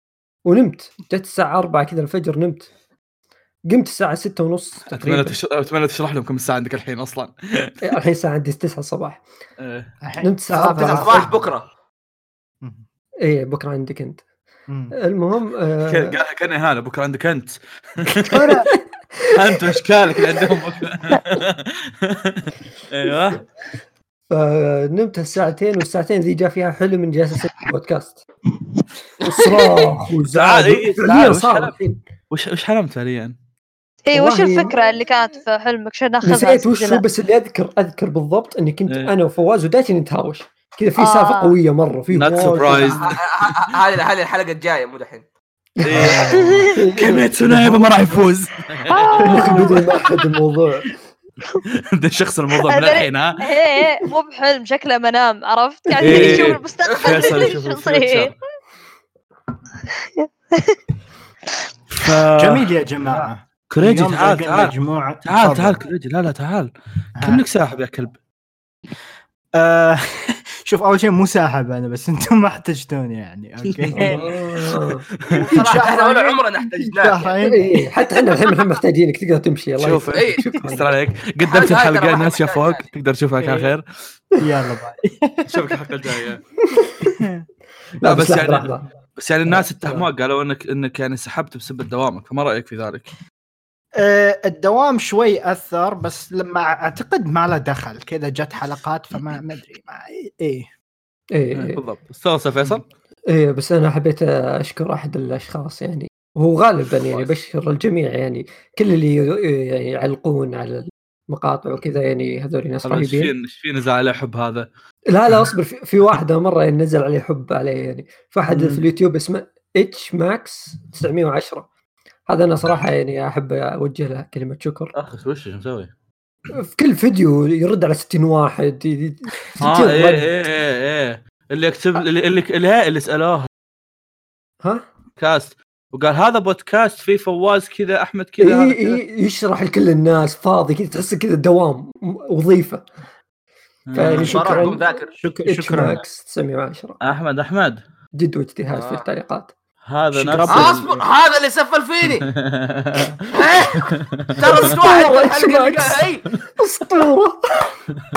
ونمت جت الساعه 4 كذا الفجر نمت قمت الساعه 6 ونص اتمنى تقريبا تش... اتمنى تشرح لهم كم الساعه عندك الحين اصلا إيه، الحين الساعه عندي 9 الصباح إيه. نمت الساعه 4 صباح بكره اي بكره عندك انت المهم آه، كان- قالها كان اهانه بكره عندك انت أنا- انت اشكالك اللي عندهم ايوه فنمت الساعتين والساعتين ذي جاء فيها حلم اني جالس اسوي بودكاست وصراخ تعال، وزعل إيه، تعال، فعلياً وش صار حلم؟ الحين وش وش حلمت فعليا؟ ايه وش والله- الفكره اللي كانت في حلمك عشان ناخذها نسيت وش هو سجلها. بس اللي اذكر اذكر بالضبط اني كنت إيه. انا وفواز ودايتي نتهاوش كذا في آه. سالفه قويه مره في Not surprised. هذه هذه الحلقه الجايه مو دحين إيه. كيميتسو نايبا ما راح يفوز مخي بدل ما احد الموضوع ده شخص الموضوع من الحين ها ايه إيه، مو بحلم شكله منام عرفت يعني إيه. يشوف المستقبل إيه. فيصل ايش يشوف الفيوتشر يصير جميل جميل يا جماعه كريجي اليوم تعال لقينا تعال مجموعه تعال تفضل. تعال كريجي لا لا تعال ها. كم لك ساحب يا كلب آه، شوف اول شيء مو ساحب انا بس انتم ما احتجتوني يعني اوكي آه. صراحه احنا ولا عمرنا احتجناك شهرين إيه، حتى احنا الحين الحين محتاجينك تقدر تمشي الله شوف. يسعدك. إيه. استر عليك قدمت هذا- هذا الحلقه راح الناس يحتاج شافوك يعني. تقدر تشوفها كان خير يلا باي شوفك الحلقه الجايه لا بس يعني- لحظه لحظه بس يعني الناس اتهموك قالوا انك انك يعني سحبت بسبب دوامك فما رايك في ذلك؟ آه، الدوام شوي اثر بس لما اعتقد ما له دخل كذا جت حلقات فما ما ادري ما ايه إيه، إيه. بالضبط استانس يا فيصل ايه بس انا حبيت اشكر احد الاشخاص يعني هو غالبا يعني بشكر الجميع يعني كل اللي ي- يعني يعلقون على المقاطع وكذا يعني هذول ناس طبعا ايش رهيبين فينا ايش فينا زعل الحب هذا؟ لا لا اصبر في, في واحده مره يعني نزل عليه حب عليه يعني فاحد في اليوتيوب اسمه اتش ماكس 910 هذا انا صراحه يعني احب اوجه له كلمه شكر اخ وش ايش مسوي؟ في كل فيديو يرد على 60 واحد ي- ي- اه 60 ايه رد. ايه ايه ايه اللي يكتب اللي اللي اللي, اللي سالوه ها بودكاست وقال هذا بودكاست فيه فواز كذا احمد كذا هذا إيه كذا. إيه يشرح لكل الناس فاضي كذا تحس كذا دوام م- وظيفه آه. فيعني شكرا براكم ذاكر شكرا اتش شكرا ماكس 910 احمد احمد جد واجتهاد في آه. التعليقات هذا شكرا. نفس آه، ال- اصبر هذا اللي سفل فيني إيه؟ ترى مش واحد والله الحلقه إيش اللي قال- اي اسطوره